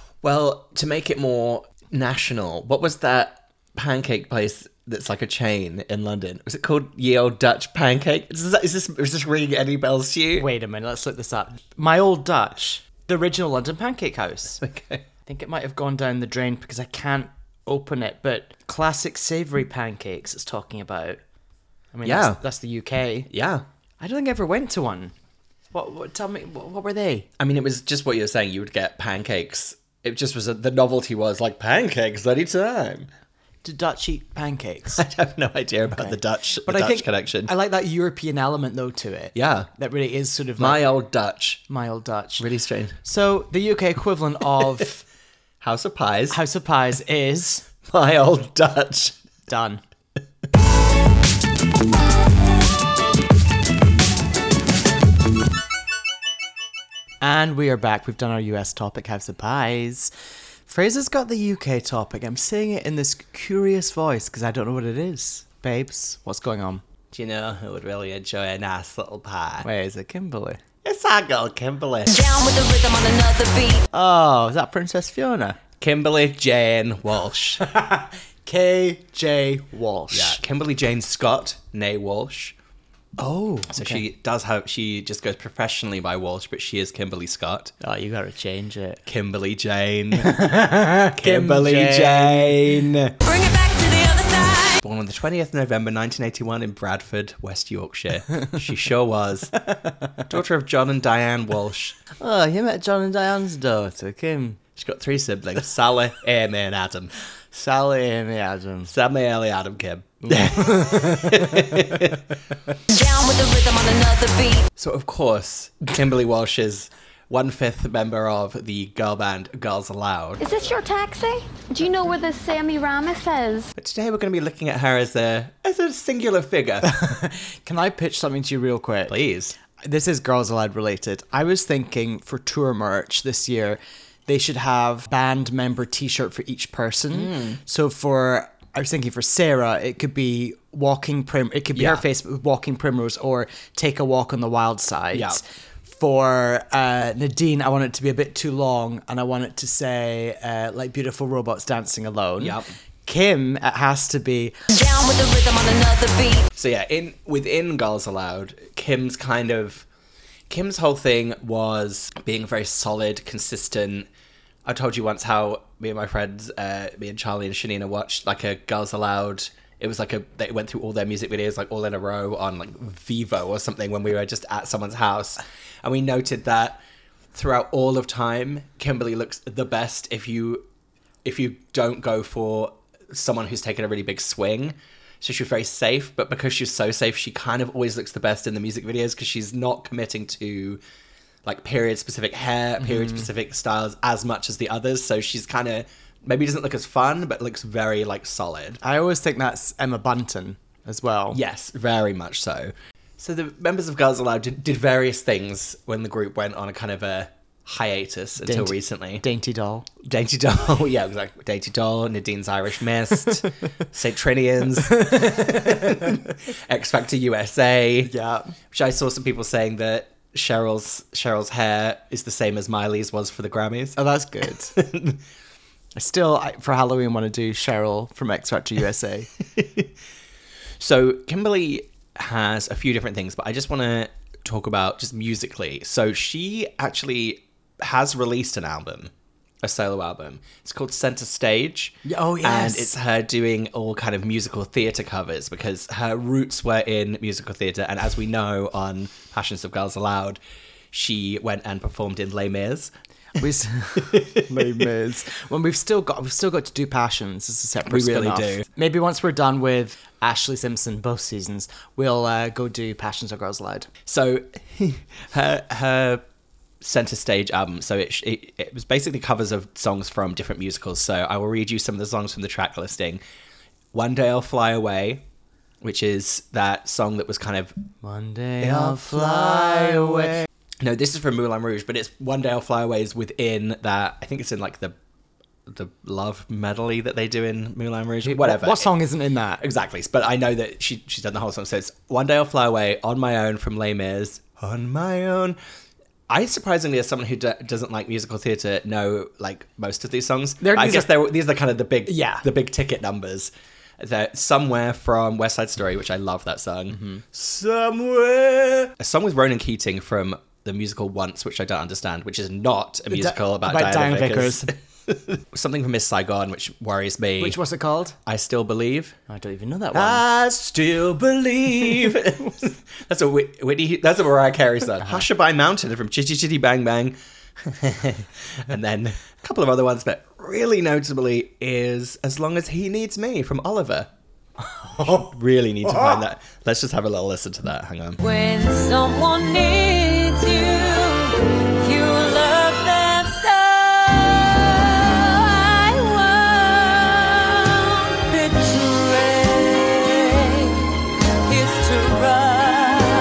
Well, to make it more national, what was that pancake place that's like a chain in London? Was it called Ye Old Dutch Pancake? Is, that, is this is this ringing any bells to you? Wait a minute, let's look this up. My old Dutch, the original London Pancake House. Okay. I think it might have gone down the drain because I can't open it. But classic savory pancakes, it's talking about. I mean, Yeah. that's, that's the UK. I Yeah. don't think I ever went to one. What? what tell me, what, what were they? I mean, it was just what you were saying. You would get pancakes. It just was a, the novelty was like pancakes any time. Did Dutch eat pancakes? I have no idea about the Dutch, the Dutch connection. I like that European element though to it. yeah, that really is sort of my like old Dutch. my old Dutch. Really strange. So the UK equivalent of House of Pies. House of Pies is my old Dutch. done. And we are back. We've done our US topic, House of Pies. Fraser's got the UK topic. I'm saying it in this curious voice because I don't know what it is. Babes, what's going on? Do you know who would really enjoy a nice little pie? Where is it, Kimberly? It's our girl Kimberly. Down with the rhythm on another beat. Oh, is that Princess Fiona? Kimberly Jane Walsh. KJ Walsh. yeah, Kimberly Jane Scott, nay Walsh. Oh, So she does have. She just goes professionally by Walsh, but she is Kimberly Scott. Oh, you gotta change it. Kimberly Jane. Kimberly Jane. Bring it back to the other side. Born on the 20th November 1981 in Bradford, West Yorkshire. She sure was. Daughter of John and Diane Walsh. Oh, you met John and Diane's daughter, Kim. She's got three siblings Sally, Amy, and Adam. Sally Amy Adams. Sammy, Ellie, Adam, Kim. Down with the rhythm on another beat. So, of course, Kimberly Walsh is one fifth member of the girl band Girls Aloud. Is this your taxi? Do you know where the Sammy Ramos is? But today we're going to be looking at her as a, as a singular figure. Can I pitch something to you real quick? Please. This is Girls Aloud related. I was thinking for tour merch this year, they should have band member t shirt for each person. So for, I was thinking for Sarah, it could be Walking Prim, it could be Yeah. her face, Walking Primrose, or Take a Walk on the Wild Side. Yeah. for uh, Nadine, I want it to be a bit too long, and I want it to say uh, like "Beautiful Robots Dancing Alone." Yep. Kim, it has to be. Down with the rhythm on another beat. So yeah, in within Girls Aloud, Kim's kind of Kim's whole thing was being very solid, consistent. I told you once how me and my friends, uh, me and Charlie and Shanina watched like a Girls Aloud. It was like a they went through all their music videos like all in a row on like Vivo or something when we were just at someone's house, and we noted that throughout all of time, Kimberly looks the best if you if you don't go for someone who's taken a really big swing. So she's very safe, but because she's so safe, she kind of always looks the best in the music videos because she's not committing to like period specific hair, period specific styles as much as the others. So she's kind of maybe doesn't look as fun, but looks very like solid. I always think that's Emma Bunton as well. Yes, very much so. So the members of Girls Aloud did, did various things when the group went on a kind of a hiatus until Dainty- recently. Dainty doll. Dainty Doll, yeah, exactly. Dainty Doll, Nadine's Irish Mist, St. Trinian's, X Factor USA. Yeah. Which I saw some people saying that Cheryl's Cheryl's hair is the same as Miley's was for the Grammys. Oh, that's good. I still, I, for Halloween, want to do Cheryl from X Factor USA. So Kimberly has a few different things, but I just want to talk about just musically. So she actually has released an album, a solo album. It's called Center Stage. Yeah, oh, yes. And it's her doing all kind of musical theatre covers because her roots were in musical theatre, and as we know on Passions of Girls Aloud, she went and performed in Les Mis. We, s- Les Mis. When we've still got, we've still got to do Passions as a separate. We really spin-off. do. Maybe once we're done with Ashley Simpson both seasons, we'll uh, go do Passions of Girls Aloud. So her her center stage album. So it, it it was basically covers of songs from different musicals. So I will read you some of the songs from the track listing. One day I'll fly away, which is that song that was kind of One day I'll fly away. no, this is from Moulin Rouge, but it's One Day I'll Fly Away is within that. I think it's in like the the love medley that they do in Moulin Rouge. Whatever. What song isn't in that? Exactly. But I know that she she's done the whole song. So it's One Day I'll Fly Away, On My Own from Les Mis, On My Own. I surprisingly, as someone who d- doesn't like musical theatre, know like most of these songs. They're- I these guess are- they're, these are kind of the big Yeah. the big ticket numbers. That somewhere from West Side Story, which I love that song. Mm-hmm. Somewhere, a song with Ronan Keating from the musical Once, which I don't understand, which is not a musical about, about Diana, Diana Vickers. Something from Miss Saigon, which worries me. Which what's it called? I still believe. I don't even know that one. I still believe. that's a Whit- Whitney. That's a Mariah Carey song. Hushabye Mountain from Chitty Chitty Bang Bang, and then a couple of other ones, but really notably is As Long as He Needs Me from Oliver. really need to find that. Let's just have a little listen to that. Hang on. When someone needs you, you love them so I won't betray his trust.